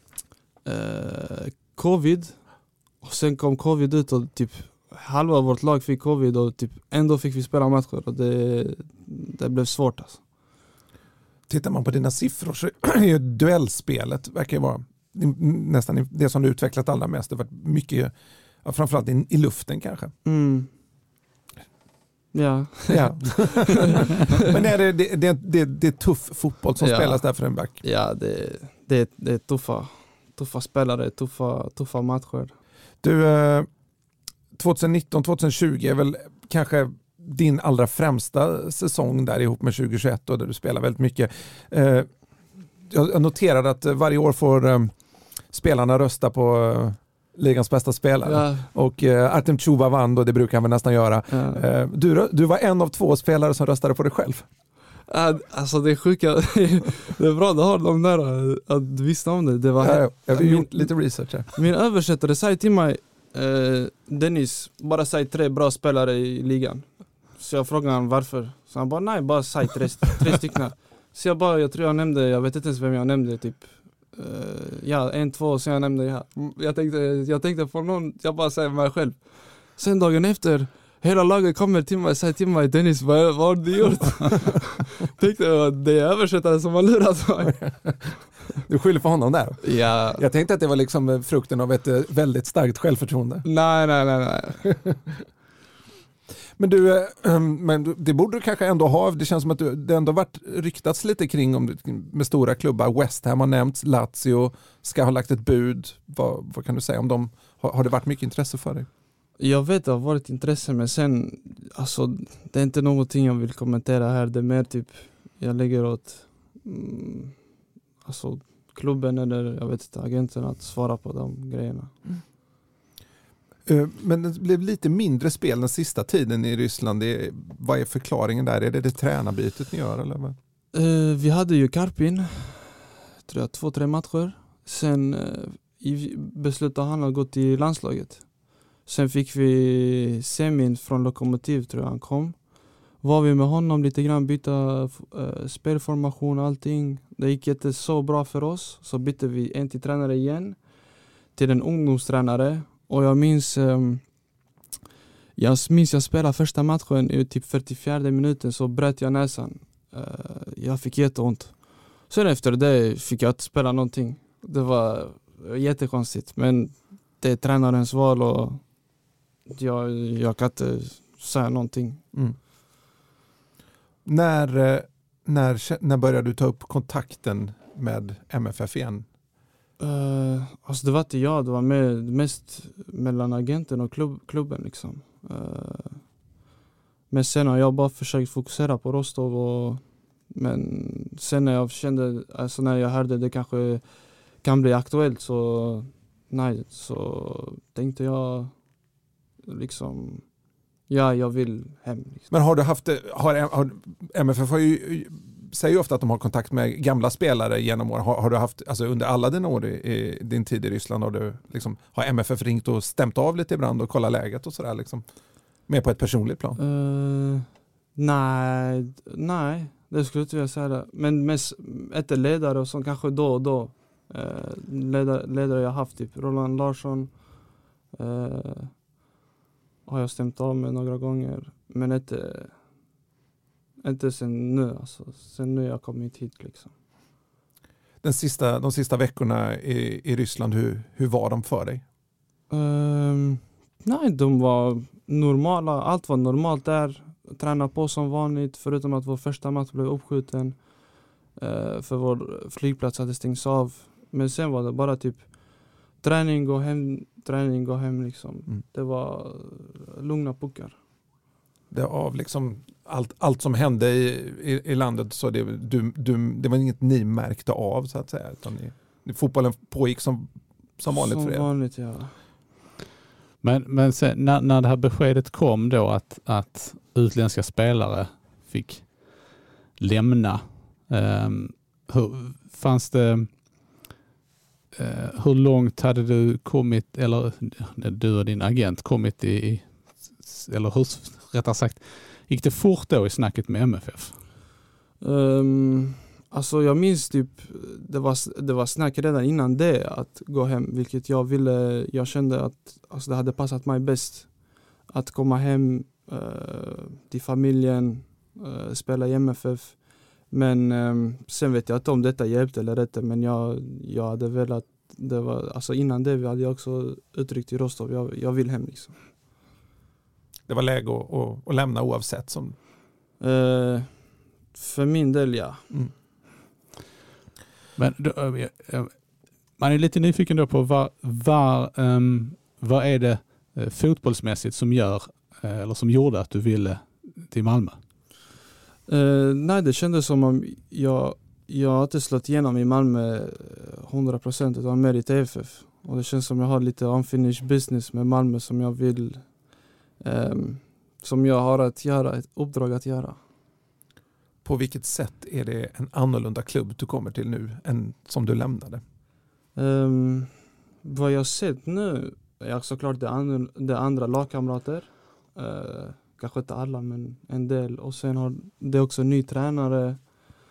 eh, covid. Och sen kom covid ut och typ halva vårt lag fick covid och typ ändå fick vi spela matcher och det, det blev svårt alltså. Tittar man på dina siffror så är duellspelet verkar vara nästan det som du utvecklat allra mest. Det har varit mycket, framförallt i, i luften kanske. Mm. Ja. ja. Men är det, det, det, det, det är tuff fotboll som ja. spelas där för en back? Ja, det, det, det är tuffa, tuffa spelare, tuffa, tuffa matcher. Du, 2019-2020 eh, är väl kanske din allra främsta säsong där ihop med 2021 och där du spelar väldigt mycket. Eh, jag noterade att varje år får eh, spelarna rösta på eh, ligans bästa spelare. Ja. Och Artem Chuba vann och det brukar han väl nästan göra. Ja. Du, du var en av två spelare som röstade på dig själv. Alltså det är sjuka, det är bra du har de där, att du visste om det. det var ja, jag har gjort lite research här. Min översättare sa till mig, Dennis, bara säg tre bra spelare i ligan. Så jag frågade honom varför. Så han bara nej, bara säg tre, tre stycken. Så jag bara, jag tror jag nämnde, jag vet inte ens vem jag nämnde typ uh, Ja, en, två, sen jag nämnde ja. Jag tänkte, jag tänkte på någon, jag bara säger mig själv. Sen dagen efter, hela laget kommer till mig och säger till mig Dennis, vad, vad har du gjort? tänkte jag, det är översättaren som har lurat mig. Du skyller på honom där? Ja. Jag tänkte att det var liksom frukten av ett eh, väldigt starkt självförtroende. Nej, nej, nej. nej. Men du, eh, men det borde du kanske ändå ha. Det känns som att du, det ändå varit ryktats lite kring om, med stora klubbar. West Ham har nämnts, Lazio ska ha lagt ett bud. Vad, vad kan du säga om dem? Har, har, det varit mycket intresse för dig? Jag vet det har varit intresse men sen, alltså det är inte någonting jag vill kommentera här. Det är mer typ, jag lägger åt mm, alltså, klubben eller jag vet inte, agenten att svara på de grejerna. Mm. Eh, men det blev lite mindre spel den sista tiden i Ryssland. Det, vad är förklaringen där? Är det det tränarbytet ni gör? Eller vad? Uh, vi hade ju Karpin, tror jag, två, tre matcher. Sen uh, beslutade han att gå till landslaget. Sen fick vi Semin från Lokomotiv, tror jag han kom. Var vi med honom lite grann, byta äh, spelformation och allting. Det gick inte så bra för oss. Så bytte vi en till tränare igen. Till en ungdomstränare och jag minns ähm, jag minns jag spelade första matchen i typ 44 minuten så bröt jag näsan. Uh, jag fick jätteont. Sen efter det fick jag inte spela någonting. Det var jättekonstigt men det är tränarens val och jag, jag kan inte säga någonting. Mm. När, eh, när, när började du ta upp kontakten med MFF igen? Uh, alltså det var inte jag, det var med, mest mellan agenten och klubb, klubben. Liksom. Uh, men sen har jag bara försökt fokusera på Rostov. Och, men sen när jag kände, alltså när jag hörde det kanske kan bli aktuellt så, nej, så tänkte jag liksom, ja jag vill hem. Liksom. Men har du haft, har, har MFF har ju säger ju ofta att de har kontakt med gamla spelare genom åren. Har, har, du haft, alltså under alla dina år i, i din tid i Ryssland, har, du, liksom, har MFF ringt och stämt av lite ibland och kollat läget och sådär? Liksom, mer på ett personligt plan? Uh, nej, nej, det skulle jag inte vilja säga. Men mest ett ledare så kanske då och då. Uh, ledare, ledare jag haft, typ Roland Larsson. Uh, har jag stämt av med några gånger. Men inte, inte sen nu alltså. Sen nu jag kommit hit liksom. Den sista, de sista veckorna i, i Ryssland, hur, hur var de för dig? Um, nej, de var normala. Allt var normalt där. Träna på som vanligt förutom att vår första match blev uppskjuten. Uh, för vår flygplats hade stängts av. Men sen var det bara typ träning, gå hem, träning, gå hem liksom. Mm. Det var lugna puckar. Det, av liksom allt, allt som hände i, i, i landet, så det, du, du, det var inget ni märkte av så att säga? Utan ni, fotbollen pågick som, som vanligt som för er? Som vanligt ja. Men, men sen, när, när det här beskedet kom då att, att utländska spelare fick lämna, um, hur, fanns det Eh, Eh, hur långt hade du kommit, eller eh, du och din agent kommit i, eller hur, rättare sagt, gick det fort då i snacket med MFF? Um, ehm, alltså jag minns typ, det var, det var snack redan innan det att gå hem, vilket jag ville, jag kände att alltså det hade passat mig bäst. Att komma hem uh, till familjen, uh, spela i MFF men um, sen vet jag inte om detta hjälpte eller inte men jag, jag hade velat, det var, alltså innan det hade jag också uttryckt i Rostov, jag, jag vill hem liksom. Det var läge att, att, att lämna oavsett? Som... Uh, för min del ja. Mm. Men då, uh, man är lite nyfiken då på var, var, um, vad är det uh, fotbollsmässigt som gör, eller som gjorde att du ville till Malmö? Uh, nej, det kändes som om jag, jag inte slått igenom i Malmö 100% utan mer i TFF. Och det känns som jag har lite unfinished business med Malmö som jag vill um, som jag har att göra, ett uppdrag att göra. På vilket sätt är det en annorlunda klubb du kommer till nu än som du lämnade? Um, vad jag sett nu är såklart det, and det andra lagkamrater. Uh, kanske inte alla men en del och sen har det också ny tränare.